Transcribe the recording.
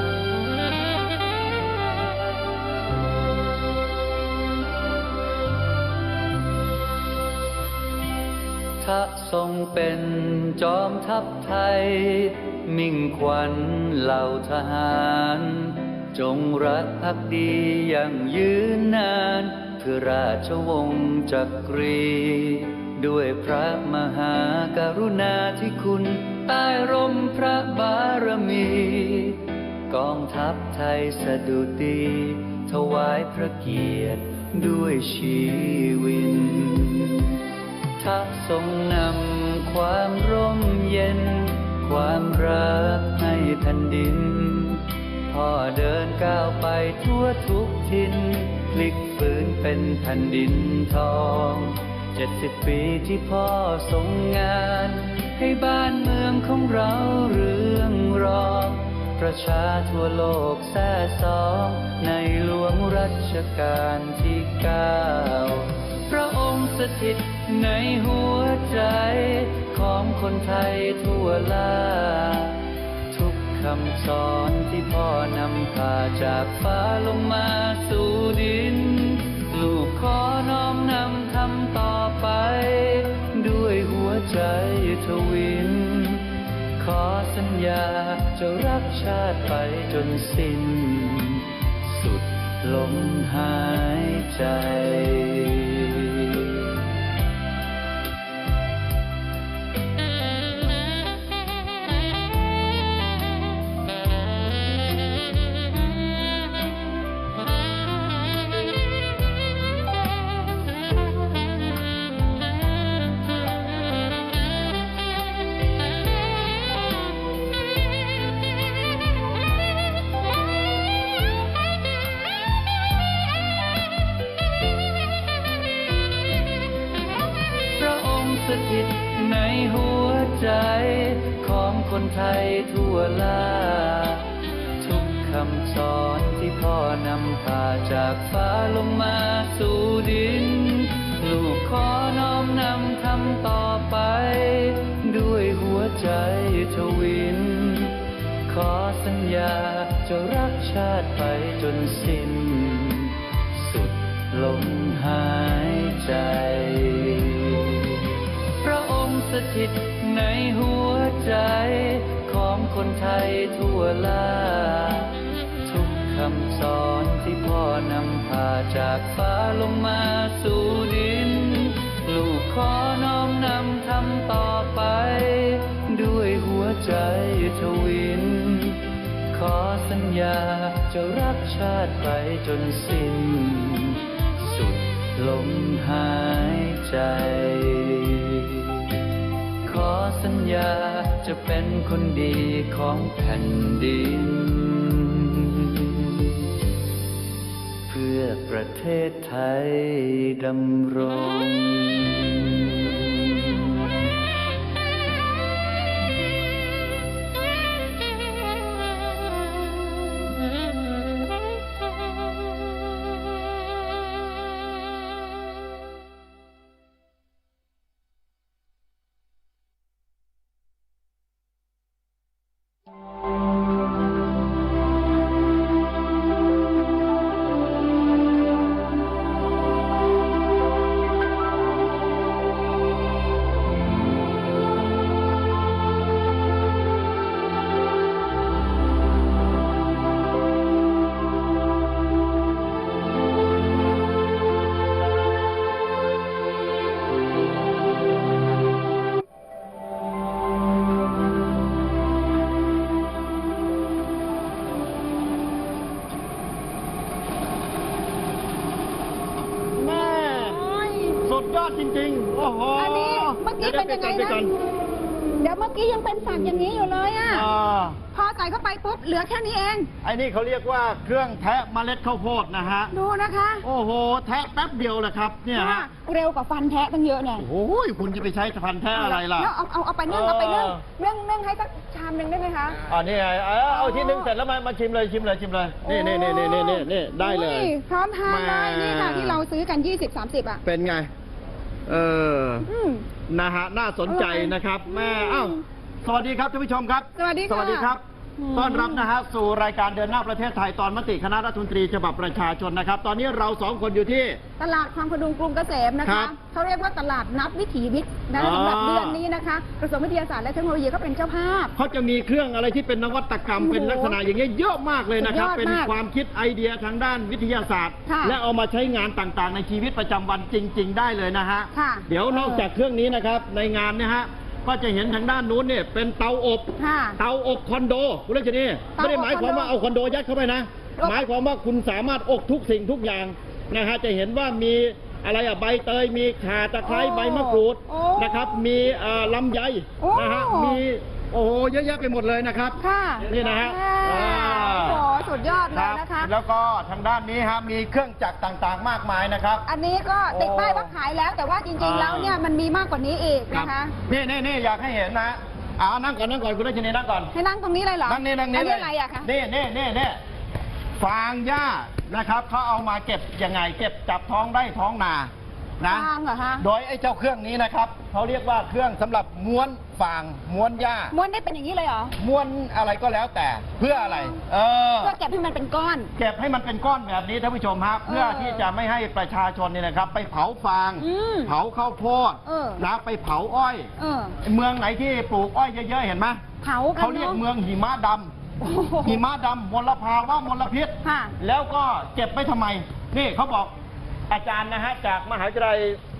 เป็นจอมทัพไทย มิ่งขวัญเหล่าทหาร จงรักภักดีอย่างยืนนานเพื่อราชวงศ์จักรี ด้วยพระมหากรุณาธิคุณใต้ร่มพระบารมี กองทัพไทยสะดุดี ถวายพระเกียรติด้วยชีวิตถ้าทรงนำ ความร่มเย็น ความรักให้แผ่นดิน พ่อเดินก้าวไปทั่วทุกทินพลิกฟื้นเป็นแผ่นดินทองเจ็ดสิบปีที่พ่อทรงงาน ให้บ้านเมืองของเราเรืองรอง ประชาทั่วโลกแซ่สองในหลวงรัชกาลที่เก้า พระองค์สถิตในหัวใจของคนไทยทั่วลา ทุกคำสอนที่พ่อนำพาจากฟ้าลงมาสู่ดิน ลูกขอน้อมนำทำต่อไป ด้วยหัวใจทวิน ขอสัญญาจะรักชาติไปจนสิ้น สุดลมหายใจ ไทยทั่วลา ทุกคำสอนที่พ่อนำพาจากฟ้าลงมาสู่ดิน ลูกขอน้อมนำทำต่อไป ด้วยหัวใจทวิน ขอสัญญาจะรักชาติไปจนสิ้น สุดลมหายใจ พระองค์สถิตในหัว ใจของคนไทยทั่วลา ทุกคำสอนที่พ่อนำพาจากฟ้าลงมาสู่ดิน ลูกขอน้อมนำทำต่อไป ด้วยหัวใจทวิน ขอสัญญาจะรักชาติไปจนสิ้น สุดลมหายใจ ขอสัญญา จะเป็นคนดีของแผ่นดิน เพื่อประเทศไทยดำรง สุดยอดจริงๆโอ้โหอันนี้เมื่อกี้เป็นยังไงนะดี๋วๆดี๋วๆเดี๋ยวเมื่อกี้ยังเป็นฝักอย่างนี้อยู่เลยอะอ่า พอใส่เข้าไปปุ๊บเหลือแค่นี้เอง ไอ้นี่เขาเรียกว่าเครื่องแทะเมล็ดข้าวโพดนะฮะ ดูนะคะโอ้โห แทะแป๊บเดียวแหละครับเนี่ยว่าฮะเร็วกว่าฟันแทะตั้งเยอะเนี่ย โอ้ยคุณจะไปใช้พันแทะอะไรล่ะ แล้วเอาเอาเอาไปนึ่งเอาไปนึ่งเออ นึ่งนึ่งให้สักชามหนึ่งได้ไหมคะ อ่านี่ไงเอาเอาที่นึ่งเสร็จแล้วมามาชิมเลยชิมเลยชิมเลย นี่นี่นี่นี่นี่นี่นี่ได้เลย อุ้พร้อมทานเลยแม่นี่ค่ะที่เราซื้อกัน 20 30 อะ เป็นไง เออ อืม นะฮะ น่าสนใจนะครับ แม่อืมเอ้า สวัสดีครับท่านผู้ชมครับ สวัสดีค่ะ สวัสดีครับอืม ต้อนรับนะฮะสู่รายการเดินหน้าประเทศไทยตอนมติคณะรัฐมนตรีฉบับประชาชนนะครับ ตอนนี้เราสองคนอยู่ที่ ตลาดคลองพดุงกรุงเกษมนะครัคะบเขาเรียกว่าตลาดนับวิถีวิทย์นะอ๋อ สำหรับเดือนนี้นะคะกระทรวงวิทยาศาสตร์และเทคโนโลยีก็เป็นเจ้าภาพ เขาจะมีเครื่องอะไรที่เป็นนวัตกรรมโอ้โหเป็นลักษณะอย่างเงี้ยเยอะมากเลยนะครับ สุดยอดมากเป็นความคิดไอเดียทางด้านวิทยาศาสตร์ ค่ะและเอามาใช้งานต่างๆ ในชีวิตประจำวันจริง ๆ ได้เลยนะฮะค่ะ เดี๋ยวนอกจากเครื่องนี้นะครับในงานเนะฮะ ก็จะเห็นทางด้านนู้นเนี่ยเป็นเตาอบ ค่ะ เตาอบคอนโดคุณรัชนีเตาอบไม่ได้หมายความว่าคอนโดเอาคอนโดยัดเข้าไปนะ อบ หมายความว่าคุณสามารถอบทุกสิ่งทุกอย่างนะฮะจะเห็นว่ามีอะไรอะใบเตยมีข่าตะไคร้โอ้ใบมะกรูดโอ้นะครับ มีเอ่อลำไยโอ้ นะฮะมีโอ้โหเยอะแยะไปหมดเลยนะครับ ค่ะนี่นะฮะอ่าอ่าโอ้โห สุดยอดเลยนะคะ แล้วก็ทางด้านนี้ฮะมีเครื่องจักรต่างๆ มากมายนะครับ อันนี้ก็ติดป้ายว่าขายแล้ว แต่ว่าจริงๆอ่าแล้วเนี่ยมันมีมากกว่านี้อีกนะคะนี่นี่นี่อยากให้เห็นนะอ่านั่งก่อนนั่งก่อนคุณรัชนีนั่งก่อนให้นั่งตรงนี้เลยเหรอนั่งนี่นั่งนี่อันเลนี้ยอะไรอะคะนี่นี่นี่นี่ฟางหญ้านะครับเขาเอามาเก็บยังไง เก็บจับท้องได้ท้องนา นะฟางเหรอฮะโดยไอ้เจ้าเครื่องนี้นะครับเขาเรียกว่าเครื่องสำหรับม้วนฟางม้วนหญ้าม้วนได้เป็นอย่างนี้เลยเหรอม้วนอะไรก็แล้วแต่เพื่ออะไร เออ เพื่อเก็บให้มันเป็นก้อน เก็บให้มันเป็นก้อนแบบนี้ท่านผู้ชมฮะเพื่อที่จะไม่ให้ประชาชนเนี่ยนะครับ ไปเผาฟาง อืมเผาข้าวโพดเออ นะไปเผาอ้อย เออเมืองไหนที่ปลูกอ้อยเยอะๆเห็นไหมเผากันเขาเรียกนอะเมืองหิมะดโอ้โหำหิมะดำมลภาวะมลพิษ ค่ะ แล้วก็เก็บไว้ทำไม นี่เขาบอก อาจารย์นะฮะจากมหาวิทยาลัย